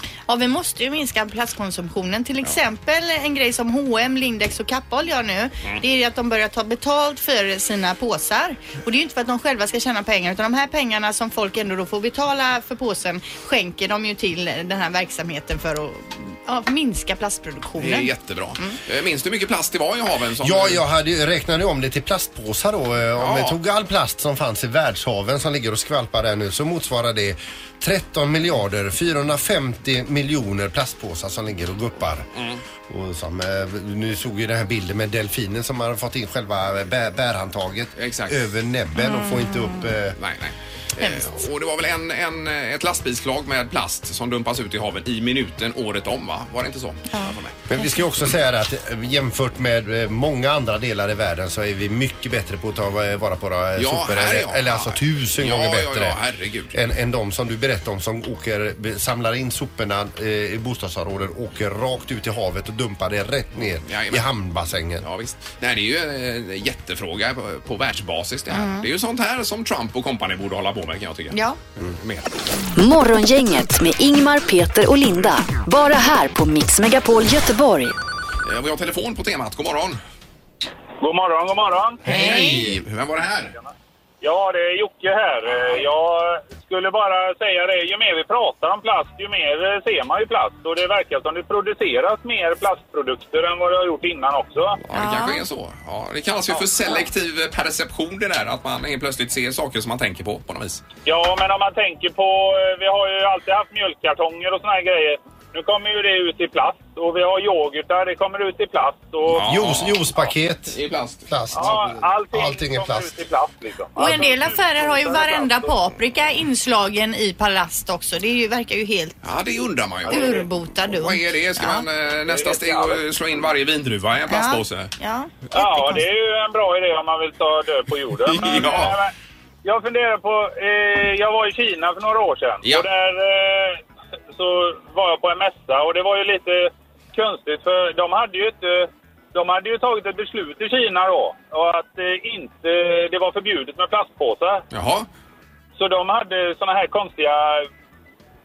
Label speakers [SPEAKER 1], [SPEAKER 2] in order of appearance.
[SPEAKER 1] Ja, vi måste ju minska plastkonsumtionen. Till exempel en grej som H&M, Lindex och Kappahl gör nu.
[SPEAKER 2] Mm.
[SPEAKER 1] Det är ju att de börjar ta betalt för sina påsar. Och det är ju inte för att de själva ska tjäna pengar utan de här pengarna som folk ändå då får betala för påsen skänker de ju till den här verksamheten för att ja, minska
[SPEAKER 2] det är
[SPEAKER 1] plastproduktionen.
[SPEAKER 2] jättebra. Eh, minns du hur mycket plast det var i haven? Som,
[SPEAKER 3] Ja, jag hade, ju- räknade om det till plastpåsar då. Eh, Om
[SPEAKER 2] Ja.
[SPEAKER 3] vi tog all plast som fanns i världshaven som ligger och skvalpar där nu så motsvarar det 13 miljarder 450 miljoner plastpåsar som ligger och guppar.
[SPEAKER 2] Mm.
[SPEAKER 3] Och som, eh, nu såg ju den här bilden med delfinen som har fått in själva bä, bärhandtaget
[SPEAKER 2] Exakt.
[SPEAKER 3] över näbben och
[SPEAKER 1] Mm.
[SPEAKER 3] får inte upp... Eh,
[SPEAKER 2] Nej, nej. Eh, och det var väl en, en, eh, ett lastbilsflak med plast som dumpas ut i haven i minuten året om va? Var det inte så? Ja.
[SPEAKER 3] Men vi ska ju också säga det att eh, jämfört med eh, många andra delar i världen så är vi mycket bättre på att ta eh, vara på våra eh,
[SPEAKER 2] Ja,
[SPEAKER 3] sopor.
[SPEAKER 2] här är
[SPEAKER 3] Eller,
[SPEAKER 2] jag.
[SPEAKER 3] eller alltså tusen
[SPEAKER 2] Ja,
[SPEAKER 3] gånger
[SPEAKER 2] ja,
[SPEAKER 3] bättre.
[SPEAKER 2] ja, herregud.
[SPEAKER 3] Än, än de som du berättade om som åker, be- samlar in soporna eh, i bostadsområden, åker rakt ut i havet och dumpar det rätt ner
[SPEAKER 2] Jajamän.
[SPEAKER 3] i hamnbassängen.
[SPEAKER 2] Ja, visst. Nej, det är ju en eh, jättefråga på, på världsbasis det här. Det är ju sånt här som Trump och company borde hålla på med kan jag tycka.
[SPEAKER 1] Ja.
[SPEAKER 2] Mm, mer.
[SPEAKER 4] Morgongänget med Ingmar, Peter och Linda. Bara här på Mix Megapol Göteborg.
[SPEAKER 2] Eh, Vi har telefon på temat. God morgon.
[SPEAKER 5] God morgon, god morgon.
[SPEAKER 2] Hej! Vem var det här?
[SPEAKER 5] Ja, det är Jocke här. Eh, Jag skulle bara säga det, ju mer vi pratar om plast, ju mer eh, ser man ju plast. Och det verkar som det produceras mer plastprodukter än vad det har gjort innan också.
[SPEAKER 2] Ja, det kanske är så. Ja, det kallas ju för selektiv perception det där. Att man helt plötsligt ser saker som man tänker på på något vis.
[SPEAKER 5] Ja, men om man tänker på, eh, vi har ju alltid haft mjölkkartonger och såna här grejer. Nu kommer ju det ut i plast och vi har yoghurtar, det kommer ut i plast och...
[SPEAKER 2] Ja.
[SPEAKER 3] Juice, juicepaket,
[SPEAKER 2] I plast.
[SPEAKER 3] plast.
[SPEAKER 5] Ja, allting,
[SPEAKER 3] Allting är
[SPEAKER 5] kommer
[SPEAKER 3] plast.
[SPEAKER 5] ut i plast liksom.
[SPEAKER 1] Och en del
[SPEAKER 5] Alltså,
[SPEAKER 1] affärer har ju
[SPEAKER 5] plast och-
[SPEAKER 1] varenda paprika inslagen i palast också. Det är ju, verkar ju helt
[SPEAKER 2] Ja, det undrar man ju.
[SPEAKER 1] urbota dumt.
[SPEAKER 2] Vad är det? Ska
[SPEAKER 1] Ja.
[SPEAKER 2] man eh, nästa steg och slå in varje vindruva i en plastpåse?
[SPEAKER 1] Ja, ja.
[SPEAKER 5] Ja, det
[SPEAKER 1] Jättekonstigt.
[SPEAKER 5] är ju en bra idé om man vill ta död på jorden. Men,
[SPEAKER 2] Ja.
[SPEAKER 5] eh, Jag funderar på, eh, jag var i Kina för några år sedan.
[SPEAKER 2] Ja.
[SPEAKER 5] Och där eh, så var jag på en mässa och det var ju lite konstigt för de hade ju inte, de hade ju tagit ett beslut i Kina då. Och att eh, inte, det var förbjudet med plastpåsar.
[SPEAKER 2] Jaha.
[SPEAKER 5] Så de hade såna här konstiga